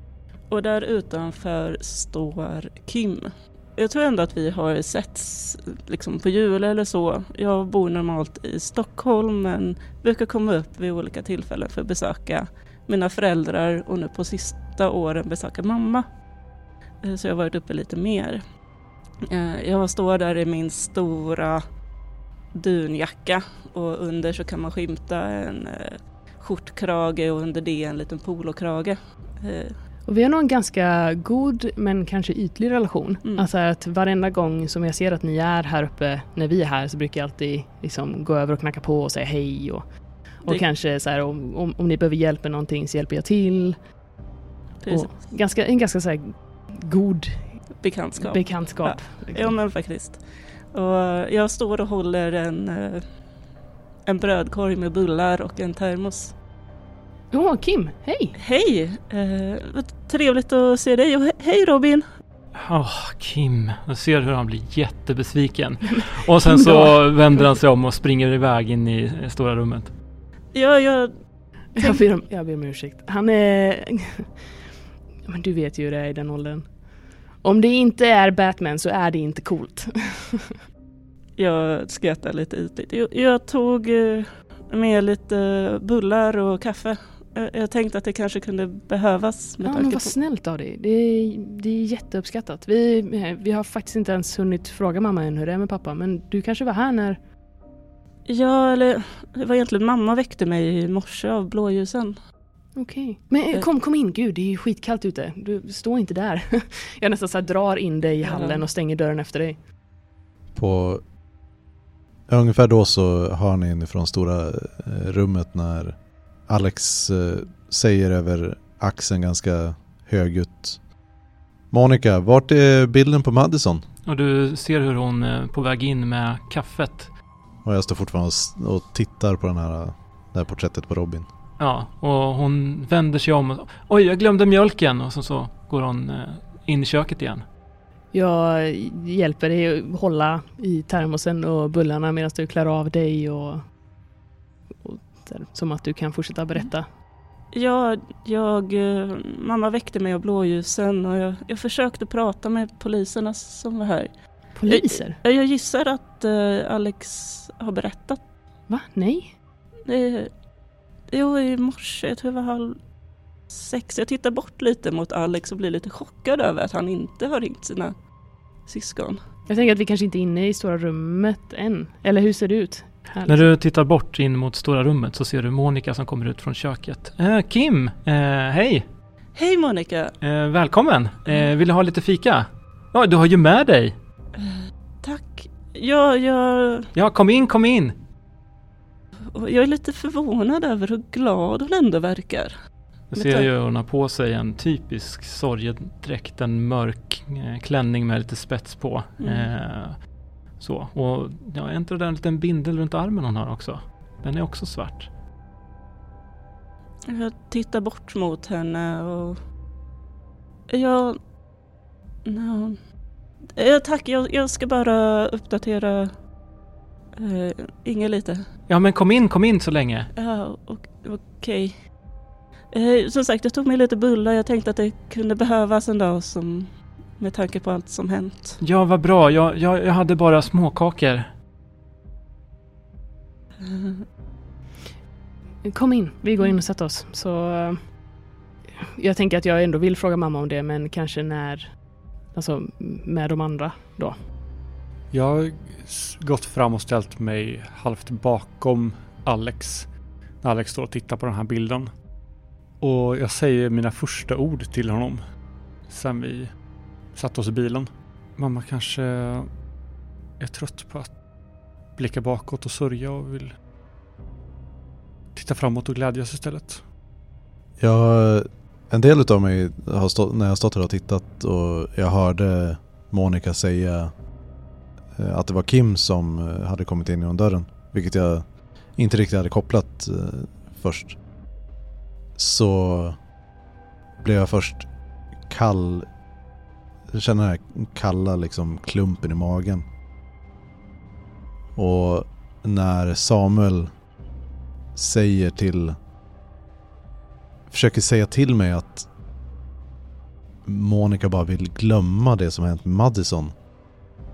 Och där utanför står Kim. Jag tror ändå att vi har setts liksom på jul eller så. Jag bor normalt i Stockholm men brukar komma upp vid olika tillfällen för att besöka mina föräldrar och nu på sista åren besöka mamma. Eh, så jag har varit uppe lite mer. Eh, jag står där i min stora dunjacka och under så kan man skymta en eh, skjortkrage och under det en liten polokrage. Och vi har nog en ganska god men kanske ytlig relation. Mm. Alltså att varenda gång som jag ser att ni är här uppe när vi är här så brukar jag alltid liksom gå över och knacka på och säga hej och, och Det- kanske så här om, om, om ni behöver hjälp med någonting så hjälper jag till. Precis. Och ganska, en ganska så god Bekantskap. bekantskap. Ja, liksom. men faktiskt. Och jag står och håller en, eh, en brödkorg med bullar och en termos. Åh, Kim, hej! Hej! Eh, vad trevligt att se dig och he- hej Robin! Åh, Kim. Jag ser hur han blir jättebesviken. Och sen så vänder han sig om och springer iväg in i stora rummet. Ja, jag, Jag ber, om, jag ber om ursäkt. Han är... Men du vet ju hur det är i den åldern. Om det inte är Batman så är det inte coolt. jag skrattar lite ytligt. Jag, jag tog eh, med lite bullar och kaffe. Jag, jag tänkte att det kanske kunde behövas med Ja, men vad på... snällt av dig. Det är, det är jätteuppskattat. Vi, vi har faktiskt inte ens hunnit fråga mamma än hur det är med pappa, men du kanske var här när... Ja, eller det var egentligen mamma väckte mig i morse av blåljusen. Okej. Men eh, Eh. kom, kom in, gud det är ju skitkallt ute. Du, stå inte där. Jag nästan så här drar in dig i hallen och stänger dörren efter dig. På ungefär då så hör ni inifrån stora eh, rummet när Alex eh, säger över axeln ganska högljutt. Monica, vart är bilden på Madison? Och du ser hur hon är på väg in med kaffet. Och jag står fortfarande och tittar på den här, det här porträttet på Robin. Ja, och hon vänder sig om och Oj, jag glömde mjölken! Och så, så går hon eh, in i köket igen. Jag hjälper dig att hålla i termosen och bullarna medan du klär av dig och, där, som att du kan fortsätta berätta. Ja, jag, eh, mamma väckte mig av blåljusen och jag, jag försökte prata med poliserna som var här. Poliser? Jag, jag gissar att eh, Alex har berättat. Va? Nej? Jo, i morse, jag tror det var halv sex. Jag tittar bort lite mot Alex och blir lite chockad över att han inte har ringt sina syskon. Jag tänker att vi kanske inte är inne i stora rummet än. Eller hur ser det ut? Här, När du tittar bort in mot stora rummet så ser du Monica som kommer ut från köket. Eh, Kim! Eh, hej! Hej Monica! Eh, välkommen! Eh, vill du ha lite fika? Ja, du har ju med dig! Eh, tack. Jag, jag, Ja, kom in, kom in! jag är lite förvånad över hur glad hon ändå verkar. Du ser ju hon har på sig en typisk sorgedräkt, en mörk eh, klänning med lite spets på. Mm. Så, och ja, det där en liten bindel runt armen hon har också? Den är också svart. Jag tittar bort mot henne och... Jag... Ja, Eh, tack, jag, jag ska bara uppdatera eh, Inge lite. Ja, men kom in, kom in så länge. Ja, okej. Eh, som sagt, jag tog med lite bullar. Jag tänkte att det kunde behövas en dag som, med tanke på allt som hänt. Ja, vad bra. Jag, jag, jag hade bara småkakor. Eh, Kom in, vi går in och sätter oss. Så eh, jag tänker att jag ändå vill fråga mamma om det, men kanske när, alltså med de andra då. Jag har gått fram och ställt mig halvt bakom Alex. När Alex står och tittar på den här bilden. Och jag säger mina första ord till honom. Sen vi satte oss i bilen. Mamma kanske är trött på att blicka bakåt och sörja och vill titta framåt och glädjas istället. Jag, en del utav mig har stått, när jag stått här och tittat och jag hörde Monica säga eh, att det var Kim som eh, hade kommit in genom dörren. Vilket jag inte riktigt hade kopplat eh, först. Så blev jag först kall. Jag känner den här kalla liksom klumpen i magen. Och när Samuel säger till försöker säga till mig att Monica bara vill glömma det som hänt med Madison.